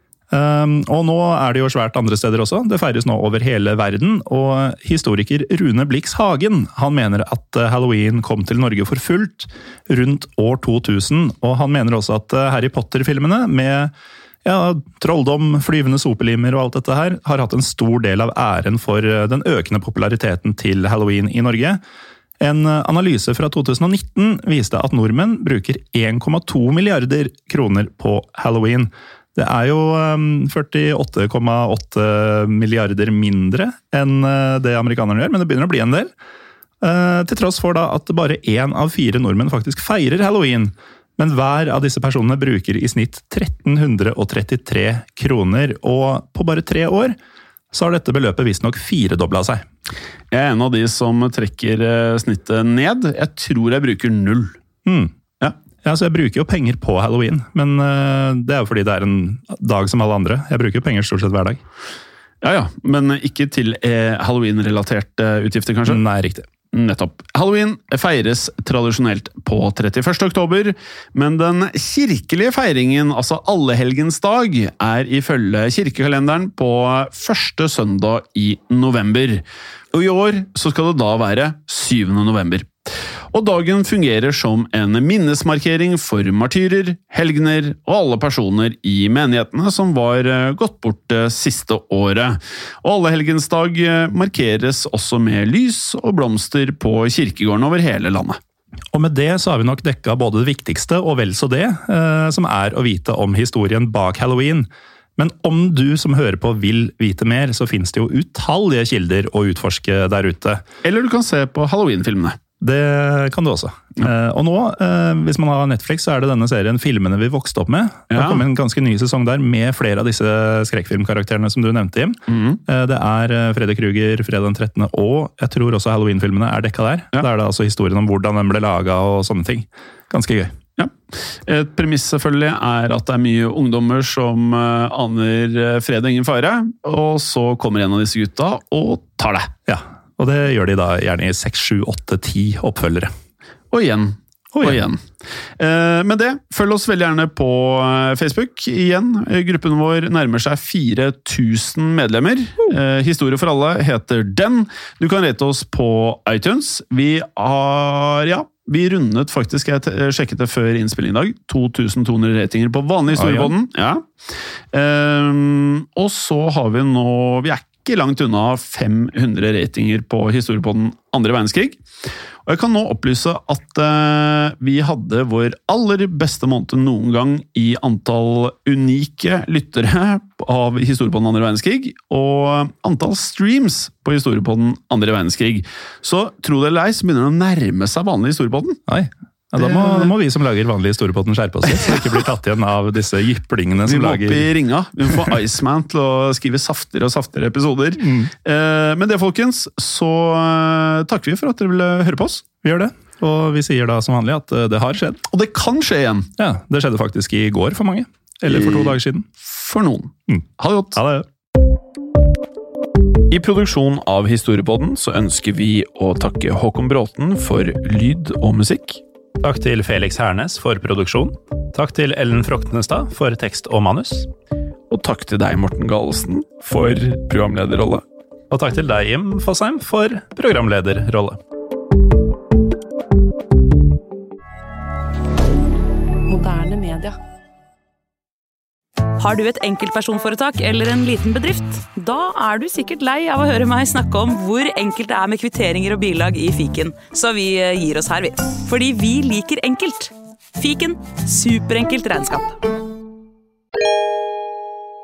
Um, og nå er det jo svært andre steder også. Det feires nå over hele verden. Og historiker Rune Blix Hagen han mener at eh, halloween kom til Norge for fullt rundt år 2000. Og han mener også at eh, Harry Potter-filmene med ja, trolldom, flyvende sopelimer og alt dette her, har hatt en stor del av æren for eh, den økende populariteten til halloween i Norge. En eh, analyse fra 2019 viste at nordmenn bruker 1,2 milliarder kroner på halloween. Det er jo eh, 48,8 milliarder mindre enn eh, det amerikanerne gjør, men det begynner å bli en del. Eh, Til tross for da at bare én av fire nordmenn faktisk feirer halloween. Men hver av disse personene bruker i snitt 1333 kroner, og på bare tre år så har dette beløpet visstnok firedobla seg. Jeg er en av de som trekker eh, snittet ned. Jeg tror jeg bruker null. Mm. Ja. Ja, så Jeg bruker jo penger på halloween, men eh, det er jo fordi det er en dag som alle andre. Jeg bruker jo penger stort sett hver dag. Ja ja, men ikke til eh, halloween-relaterte utgifter, kanskje? Nei, riktig. Nettopp. Halloween feires tradisjonelt på 31. oktober, men den kirkelige feiringen, altså allehelgensdag, er ifølge kirkekalenderen på første søndag i november. Og i år så skal det da være 7. november. Og dagen fungerer som en minnesmarkering for martyrer, helgener og alle personer i menighetene som var eh, gått bort det siste året. Og Allehelgensdag eh, markeres også med lys og blomster på kirkegården over hele landet. Og med det så har vi nok dekka både det viktigste og vel så det, eh, som er å vite om historien bak halloween. Men om du som hører på vil vite mer, så finnes det jo utallige kilder å utforske der ute. Eller du kan se på halloween-filmene. Det kan du også. Eh, og nå, uh, hvis man har Netflix, så er det denne serien Filmene vi vokste opp med. Det Ja. kommet en ganske ny sesong der med flere av disse skrekkfilmkarakterene som du nevnte, Jim. Mm. Uh, det er Freddy Kruger, Fredag den 13., og jeg tror også Halloween-filmene er dekka der. Ja. Da er det altså historien om hvordan den ble laga og sånne ting. Ganske gøy. Ja. Et premiss selvfølgelig er at det er mye ungdommer som aner fred og ingen fare, og så kommer en av disse gutta og tar deg. Ja, Og det gjør de da gjerne i seks, sju, åtte, ti oppfølgere. Og igjen. Og igjen. Eh, med det, følg oss veldig gjerne på eh, Facebook. Igjen, eh, gruppen vår nærmer seg 4000 medlemmer. Eh, Historie for alle heter den. Du kan rate oss på iTunes. Vi har, ja vi rundet faktisk, jeg sjekket det før innspilling i dag, 2200 ratinger på vanlig historiebånd. Ja. Um, og så har vi nå Vi er ikke langt unna 500 ratinger på historiepodden andre verdenskrig. Og jeg kan nå opplyse at eh, vi hadde vår aller beste måned noen gang i antall unike lyttere av Historiepodden andre verdenskrig, og antall streams på Historiepodden andre verdenskrig. Så tro det eller ei, så begynner det å nærme seg vanlig Historiepodden. Oi. Ja, da, må, da må vi som lager vanlige Storepotten skjerpe oss litt, så vi ikke blir tatt igjen av disse jyplingene Vi må opp i ringa. Vi må få Iceman til å skrive saftigere og saftigere episoder. Eh, men det, folkens, så eh, takker vi for at dere ville høre på oss. Vi gjør det. Og vi sier da som vanlig at eh, det har skjedd. Og det kan skje igjen Ja, Det skjedde faktisk i går for mange. Eller for to dager siden. for noen. Mm. Ha det godt. Ha det. I produksjonen av Historiepodden så ønsker vi å takke Håkon Bråten for lyd og musikk. Takk til Felix Hernes for produksjon. Takk til Ellen Froktenestad for tekst og manus. Og takk til deg, Morten Galesen, for programlederrolle. Og takk til deg, Jim Fosheim, for programlederrolle. Har du et enkeltpersonforetak eller en liten bedrift? Da er du sikkert lei av å høre meg snakke om hvor enkelt det er med kvitteringer og bilag i fiken, så vi eh, gir oss her, vi. Fordi vi liker enkelt. Fiken superenkelt regnskap.